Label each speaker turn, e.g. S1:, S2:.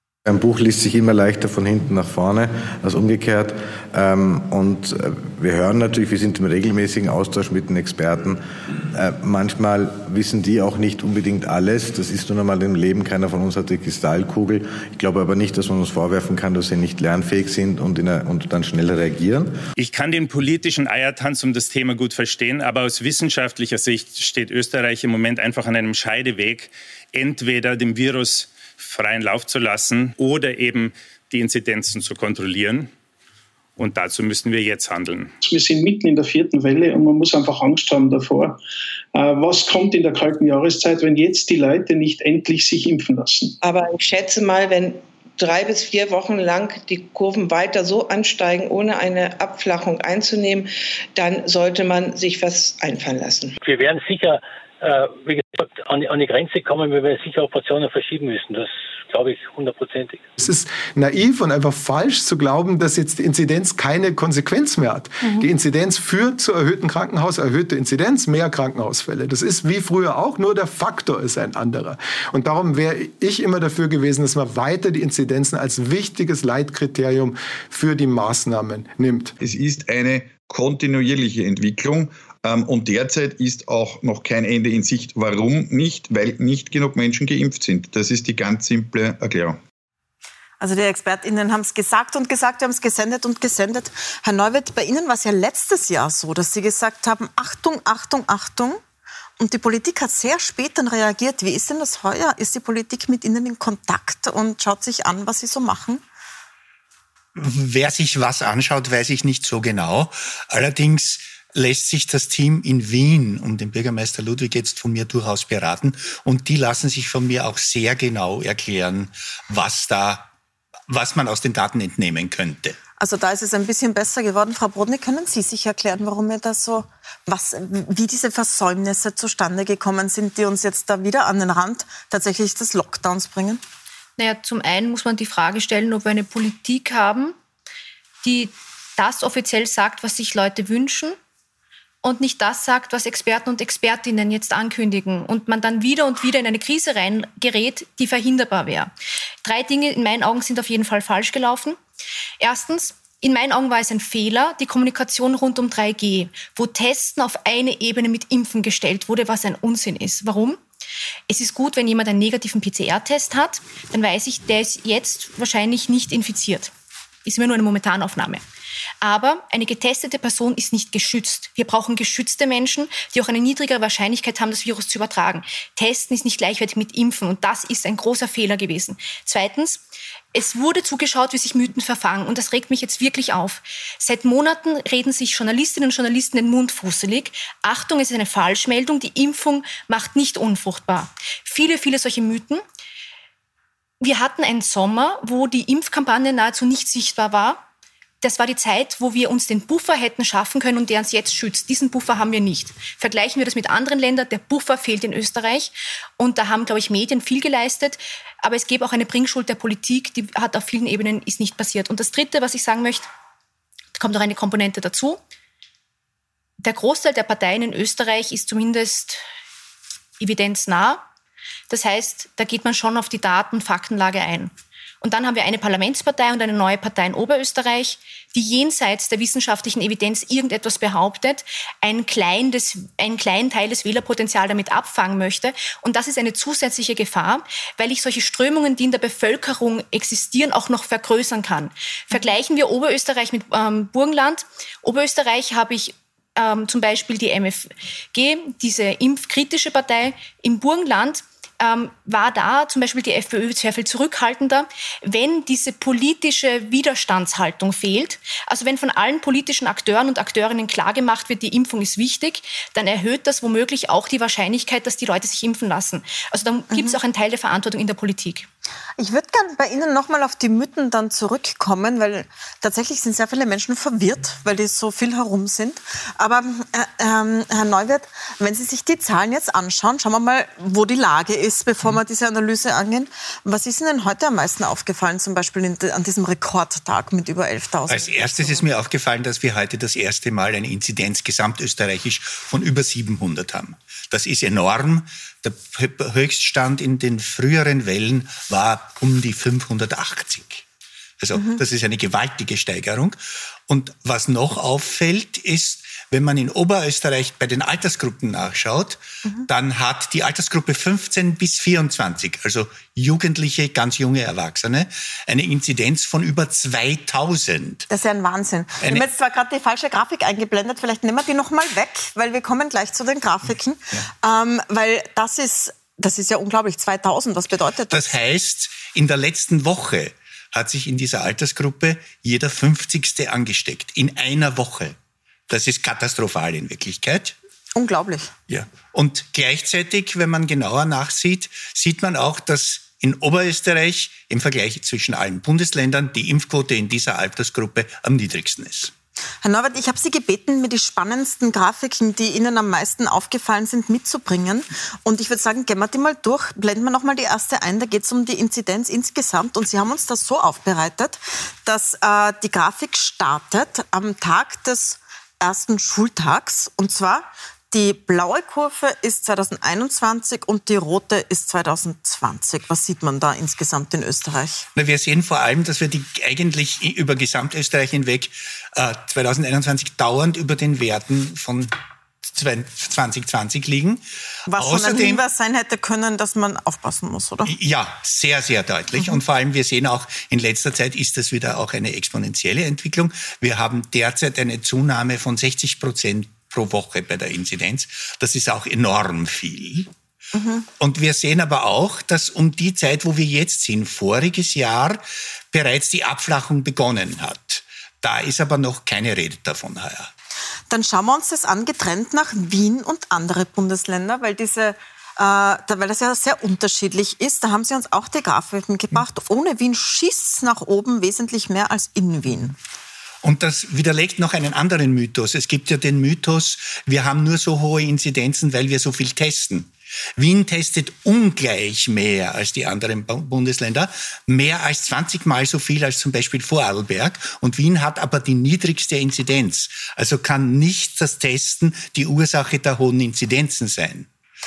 S1: Ein Buch liest sich immer leichter von hinten nach vorne als umgekehrt. Ähm, und äh, wir hören natürlich, wir sind im regelmäßigen Austausch mit den Experten. Äh, manchmal wissen die auch nicht unbedingt alles. Das ist nun einmal im Leben. Keiner von uns hat die Kristallkugel. Ich glaube aber nicht, dass man uns vorwerfen kann, dass sie nicht lernfähig sind und, der, und dann schnell reagieren.
S2: Ich kann den politischen Eiertanz um das Thema gut verstehen, aber aus wissenschaftlicher Sicht steht Österreich im Moment einfach an einem Scheideweg. Entweder dem Virus freien Lauf zu lassen oder eben die Inzidenzen zu kontrollieren. Und dazu müssen wir jetzt handeln.
S3: Wir sind mitten in der vierten Welle und man muss einfach Angst haben davor. Äh, was kommt in der kalten Jahreszeit, wenn jetzt die Leute nicht endlich sich impfen lassen?
S4: Aber ich schätze mal, wenn drei bis vier Wochen lang die Kurven weiter so ansteigen, ohne eine Abflachung einzunehmen, dann sollte man sich was einfallen lassen.
S5: Wir werden sicher äh, wie gesagt, an, an die Grenze kommen, weil wir sicher Operationen verschieben müssen. Das glaube ich hundertprozentig.
S6: Es ist naiv und einfach falsch zu glauben, dass jetzt die Inzidenz keine Konsequenz mehr hat. Mhm. Die Inzidenz führt zu erhöhten Krankenhaus, erhöhte Inzidenz, mehr Krankenhausfälle. Das ist wie früher auch, nur der Faktor ist ein anderer. Und darum wäre ich immer dafür gewesen, dass man weiter die Inzidenzen als wichtiges Leitkriterium für die Maßnahmen nimmt.
S7: Es ist eine kontinuierliche Entwicklung und derzeit ist auch noch kein Ende in Sicht. Warum nicht? Weil nicht genug Menschen geimpft sind. Das ist die ganz simple Erklärung.
S8: Also die ExpertInnen haben es gesagt und gesagt, wir haben es gesendet und gesendet. Herr Neuwirth, bei Ihnen war es ja letztes Jahr so, dass Sie gesagt haben, Achtung, Achtung, Achtung. Und die Politik hat sehr spät dann reagiert. Wie ist denn das heuer? Ist die Politik mit Ihnen in Kontakt und schaut sich an, was Sie so machen?
S9: Wer sich was anschaut, weiß ich nicht so genau. Allerdings lässt sich das Team in Wien um den Bürgermeister Ludwig jetzt von mir durchaus beraten. Und die lassen sich von mir auch sehr genau erklären, was da, was man aus den Daten entnehmen könnte.
S8: Also da ist es ein bisschen besser geworden. Frau Brodnik, können Sie sich erklären, warum wir das so, was, wie diese Versäumnisse zustande gekommen sind, die uns jetzt da wieder an den Rand tatsächlich des Lockdowns bringen?
S10: Naja, zum einen muss man die Frage stellen, ob wir eine Politik haben, die das offiziell sagt, was sich Leute wünschen und nicht das sagt, was Experten und Expertinnen jetzt ankündigen und man dann wieder und wieder in eine Krise reingerät, die verhinderbar wäre. Drei Dinge in meinen Augen sind auf jeden Fall falsch gelaufen. Erstens, in meinen Augen war es ein Fehler, die Kommunikation rund um 3G, wo Testen auf eine Ebene mit Impfen gestellt wurde, was ein Unsinn ist. Warum? Es ist gut, wenn jemand einen negativen PCR-Test hat, dann weiß ich, der ist jetzt wahrscheinlich nicht infiziert. Ist mir nur eine Momentanaufnahme. Aber eine getestete Person ist nicht geschützt. Wir brauchen geschützte Menschen, die auch eine niedrigere Wahrscheinlichkeit haben, das Virus zu übertragen. Testen ist nicht gleichwertig mit Impfen und das ist ein großer Fehler gewesen. Zweitens, es wurde zugeschaut, wie sich Mythen verfangen und das regt mich jetzt wirklich auf. Seit Monaten reden sich Journalistinnen und Journalisten den Mund fusselig. Achtung, es ist eine Falschmeldung, die Impfung macht nicht unfruchtbar. Viele, viele solche Mythen. Wir hatten einen Sommer, wo die Impfkampagne nahezu nicht sichtbar war das war die Zeit, wo wir uns den Buffer hätten schaffen können und der uns jetzt schützt. Diesen Buffer haben wir nicht. Vergleichen wir das mit anderen Ländern, der Buffer fehlt in Österreich und da haben, glaube ich, Medien viel geleistet. Aber es gäbe auch eine Bringschuld der Politik, die hat auf vielen Ebenen ist nicht passiert. Und das Dritte, was ich sagen möchte, da kommt noch eine Komponente dazu. Der Großteil der Parteien in Österreich ist zumindest evidenznah. Das heißt, da geht man schon auf die Daten, Faktenlage ein. Und dann haben wir eine Parlamentspartei und eine neue Partei in Oberösterreich, die jenseits der wissenschaftlichen Evidenz irgendetwas behauptet, einen kleinen, des, einen kleinen Teil des Wählerpotenzials damit abfangen möchte. Und das ist eine zusätzliche Gefahr, weil ich solche Strömungen, die in der Bevölkerung existieren, auch noch vergrößern kann. Vergleichen wir Oberösterreich mit ähm, Burgenland. Oberösterreich habe ich ähm, zum Beispiel die MFG, diese impfkritische Partei. Im Burgenland ähm, war da zum Beispiel die FPÖ sehr viel zurückhaltender, wenn diese politische Widerstandshaltung fehlt. Also wenn von allen politischen Akteuren und Akteurinnen klargemacht wird, die Impfung ist wichtig, dann erhöht das womöglich auch die Wahrscheinlichkeit, dass die Leute sich impfen lassen. Also da gibt es mhm. auch einen Teil der Verantwortung in der Politik.
S8: Ich würde gerne bei Ihnen nochmal auf die Mythen dann zurückkommen, weil tatsächlich sind sehr viele Menschen verwirrt, weil die so viel herum sind. Aber äh, äh, Herr Neuwirth, wenn Sie sich die Zahlen jetzt anschauen, schauen wir mal, wo die Lage ist, bevor wir diese Analyse angehen. Was ist Ihnen heute am meisten aufgefallen, zum Beispiel in, an diesem Rekordtag mit über 11.000?
S9: Als erstes ist mir aufgefallen, dass wir heute das erste Mal eine Inzidenz gesamtösterreichisch von über 700 haben. Das ist enorm. Der Höchststand in den früheren Wellen war um die 580. Also mhm. das ist eine gewaltige Steigerung. Und was noch auffällt, ist, wenn man in Oberösterreich bei den Altersgruppen nachschaut, mhm. dann hat die Altersgruppe 15 bis 24, also Jugendliche, ganz junge Erwachsene, eine Inzidenz von über 2000.
S8: Das ist ja ein Wahnsinn. Eine wir haben jetzt zwar gerade die falsche Grafik eingeblendet, vielleicht nehmen wir die noch mal weg, weil wir kommen gleich zu den Grafiken, ja. ähm, weil das ist das ist ja unglaublich. 2000, was bedeutet
S9: das? Das heißt, in der letzten Woche hat sich in dieser Altersgruppe jeder 50. angesteckt. In einer Woche. Das ist katastrophal in Wirklichkeit.
S8: Unglaublich.
S9: Ja. Und gleichzeitig, wenn man genauer nachsieht, sieht man auch, dass in Oberösterreich im Vergleich zwischen allen Bundesländern die Impfquote in dieser Altersgruppe am niedrigsten ist.
S8: Herr Norbert, ich habe Sie gebeten, mir die spannendsten Grafiken, die Ihnen am meisten aufgefallen sind, mitzubringen. Und ich würde sagen, gehen wir die mal durch. Blenden wir noch mal die erste ein. Da geht es um die Inzidenz insgesamt. Und Sie haben uns das so aufbereitet, dass äh, die Grafik startet am Tag des ersten Schultags. Und zwar die blaue Kurve ist 2021 und die rote ist 2020. Was sieht man da insgesamt in Österreich?
S9: Na, wir sehen vor allem, dass wir die eigentlich über Gesamtösterreich hinweg äh, 2021 dauernd über den Werten von 2020 liegen.
S8: Was Außerdem, schon ein Hinweis sein hätte können, dass man aufpassen muss, oder?
S9: Ja, sehr, sehr deutlich. Mhm. Und vor allem, wir sehen auch, in letzter Zeit ist das wieder auch eine exponentielle Entwicklung. Wir haben derzeit eine Zunahme von 60 Prozent pro Woche bei der Inzidenz. Das ist auch enorm viel. Mhm. Und wir sehen aber auch, dass um die Zeit, wo wir jetzt sind, voriges Jahr bereits die Abflachung begonnen hat. Da ist aber noch keine Rede davon heuer.
S8: Dann schauen wir uns das an, getrennt nach Wien und andere Bundesländer, weil diese äh, weil das ja sehr unterschiedlich ist. Da haben Sie uns auch die Grafiken gebracht. Ohne Wien schießt es nach oben wesentlich mehr als in Wien.
S9: Und das widerlegt noch einen anderen Mythos. Es gibt ja den Mythos, wir haben nur so hohe Inzidenzen, weil wir so viel testen. Wien testet ungleich mehr als die anderen Bundesländer, mehr als 20 Mal so viel als zum Beispiel Vorarlberg. Und Wien hat aber die niedrigste Inzidenz. Also kann nicht das Testen die Ursache der hohen Inzidenzen sein.